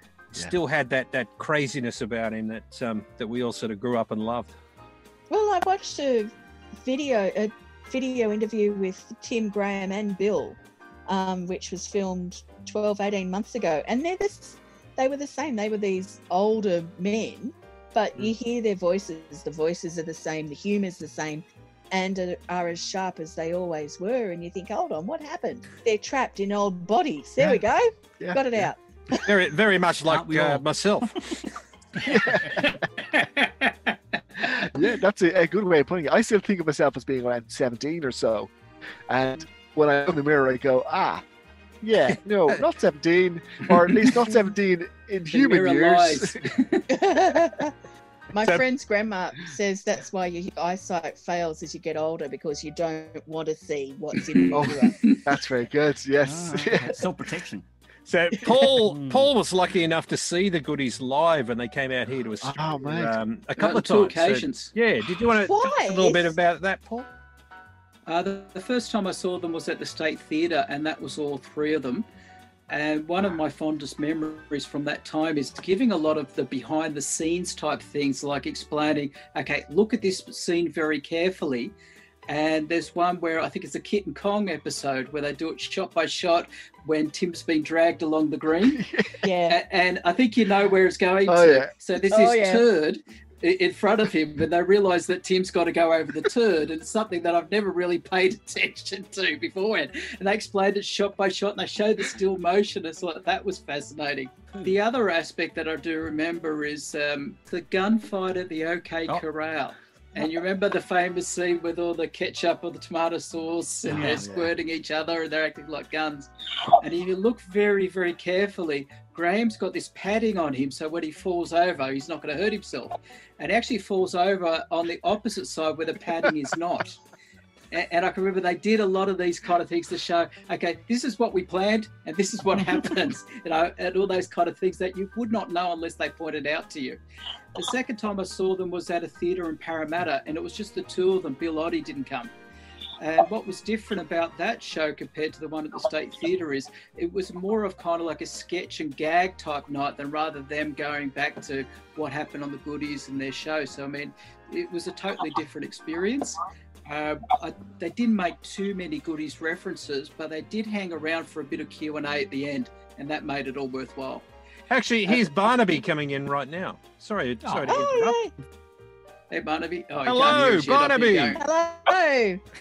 Yeah. still had that that craziness about him that um, that we all sort of grew up and loved. well i watched a video a video interview with tim graeme and bill um, which was filmed 12 18 months ago and they're this they were the same. They were these older men but you hear their voices. The voices are the same. The humor's the same and are, are as sharp as they always were and you think hold on what happened they're trapped in old bodies there we go Yeah, got it yeah. out Very very much like we uh, myself. yeah, that's a, a good way of putting it. I still think of myself as being around 17 or so. And when I look in the mirror, I go, ah, yeah, no, not 17, or at least not 17 in The human years. Lies. My So- friend's grandma says that's why your eyesight fails as you get older because you don't want to see what's in the mirror. That's very good. Yes. Ah, Self protection. So Paul Mm. Paul was lucky enough to see the goodies live, and they came out here to Australia Oh, um, a couple of two times. So, yeah, did you want to tell us a little bit about that, Paul? Uh, the, the first time I saw them was at the State Theatre, and that was all three of them. And one of my fondest memories from that time is giving a lot of the behind the scenes type things, like explaining, okay, look at this scene very carefully. And there's one where I think it's a Kitten Kong episode where they do it shot by shot when Tim's been dragged along the green. Yeah. And I think you know where it's going Oh, to. yeah. So there's Oh, this yeah. turd i- in front of him, and they realise that Tim's got to go over the turd, and it's something that I've never really paid attention to beforehand. And they explained it shot by shot, and they showed the still motion. I thought that was fascinating. The other aspect that I do remember is um, the gunfight at the OK Oh. And you remember the famous scene with all the ketchup or the tomato sauce and they're squirting each other and they're acting like guns. And if you look very, very carefully, Graeme's got this padding on him, so when he falls over, he's not going to hurt himself. And actually falls over on the opposite side where the padding is not. And I can remember they did a lot of these kind of things to show, okay, this is what we planned and this is what happens, you know, and all those kind of things that you would not know unless they pointed out to you. The second time I saw them was at a theatre in Parramatta, and it was just the two of them. Bill Oddie didn't come. And what was different about that show compared to the one at the State Theatre is it was more of kind of like a sketch and gag type night than rather them going back to what happened on the goodies and their show. So I mean, it was a totally different experience. Uh, I, they didn't make too many goodies references, but they did hang around for a bit of Q and A at the end, and that made it all worthwhile. Actually, here's Barnaby coming in right now. Sorry, sorry to interrupt. Oh, Hey, Barnaby. Oh, you Hello, can't hear us yet. Up Barnaby. you go.